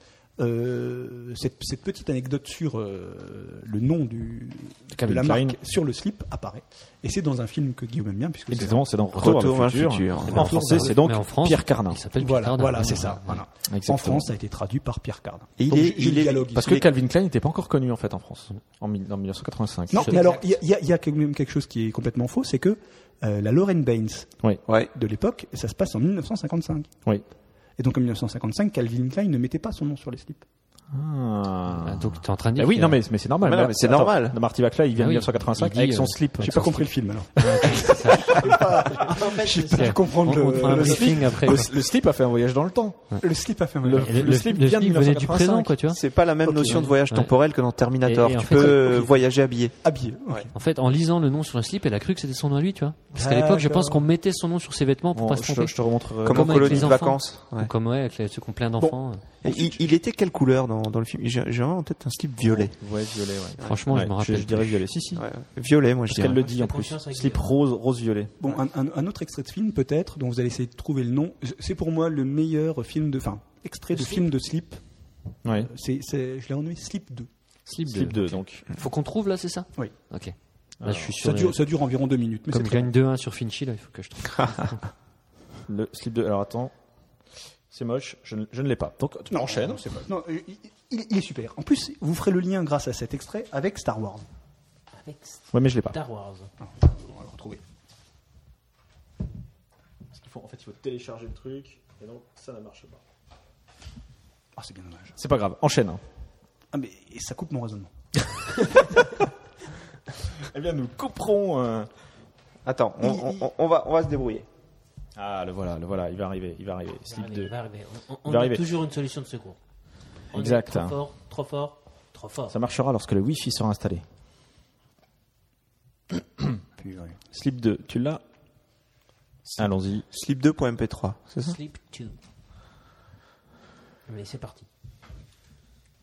euh, cette, cette petite anecdote sur euh, le nom du, de, Calvin la Klein. marque sur le slip apparaît. Et c'est dans un film que Guillaume aime bien. Puisque c'est- Exactement, c'est dans Retour, Retour vers vers le le futur. futur. En français, c'est donc Mais en France, Pierre Carnin. Il s'appelle Voilà, Picard, voilà ouais. c'est ça. Voilà. Exactement. En France, ça a été traduit par Pierre Cardin. Et il Donc, est- j'ai il le est- dialogue Parce que ici. Calvin Klein n'était pas encore connu en fait en France en, mille- en 1985. Non, C'est- mais alors, il y a- il y a, il y a quand même quelque chose qui est complètement faux, c'est que euh, la Lorraine Baines Oui. Ouais. de l'époque, ça se passe en 1955. Oui. Et donc en 1955, Calvin Klein ne mettait pas son nom sur les slips. Ah. Ah, donc t'es en train de Eh dire. oui, que- non mais, mais c'est normal. Mais non, Là, mais c'est attends, normal. Marty Vacla, il vient Ah en oui, 1985 il dit, avec son euh, slip. J'ai avec pas son compris le film alors. Ah, J'ai C'est pas ça. dû comprendre On- on fera un le, briefing après. quoi. slip. Le slip a fait un voyage dans le temps. le slip à faire mal. Le- Et le, le slip slip le vient de slip venait du 1985. présent, quoi, tu vois. Ah, C'est pas la même Ok, notion ouais. de voyage Ouais. temporel que dans Terminator. Et- et en tu fait, peux ok. euh, voyager habillé. Habillé. ok. En fait, en lisant le nom sur un slip, elle a cru que c'était son nom à lui, tu vois. Parce qu'à l'époque, je pense D'accord. qu'on mettait son nom sur ses vêtements pour Bon, pas se je, tromper. te- euh, je te remontrerai. Comme en comme avec colonie les de enfants. vacances. Ouais. Ou Comme ouais, avec les- ceux qui ont plein d'enfants. euh. Et Il, il était quelle couleur dans, dans le film J'ai j'ai vraiment en tête un slip violet. Ouais, violet. Ouais. Franchement, je Ouais, me rappelle. Je, dirais violet. Si si. Ouais, Violet, moi je Parce qu'elle dirais. le dit en plus. confiance avec Slip rose, rose violet. Bon, un, un- un autre extrait de film peut-être dont vous allez essayer de trouver le nom. C'est pour moi le meilleur film de, enfin, extrait de film de slip. Ouais. C'est, c'est- je l'ai renommé Slip 2. Slip, Slip 2 donc. Faut qu'on trouve là, c'est ça Oui. Ok. Là, Alors, je suis Ça sur. dure, ça dure environ deux minutes, mais Comme c'est je très gagne 2-1 sur Finchy, là, il faut que je trouve. Le slip 2. Alors attends. C'est moche. Je ne, je ne l'ai pas. Donc tu enchaînes. c'est pas- Non, il, il- il est super. En plus, vous ferez le lien grâce à cet extrait avec Star Wars. Ouais, mais je l'ai pas. Star Wars. On va le retrouver. En fait, il faut télécharger le truc. Et donc ça ne marche pas. Ah, c'est bien dommage. C'est pas grave. Enchaîne. hein. Ah, mais ça coupe mon raisonnement. Eh bien, nous couperons. euh, Attends, on, on- on- on va, on va se débrouiller. Ah, le voilà, le voilà, il va arriver, il va arriver. Slip 2. On, Il va a arriver. toujours une solution de secours. On est Exact. Trop fort, trop fort, trop fort. Ça marchera lorsque le Wi-Fi sera installé. Slip 2, tu l'as Allons-y. Slip2.mp3, c'est ça Sleep 2. Mais c'est parti.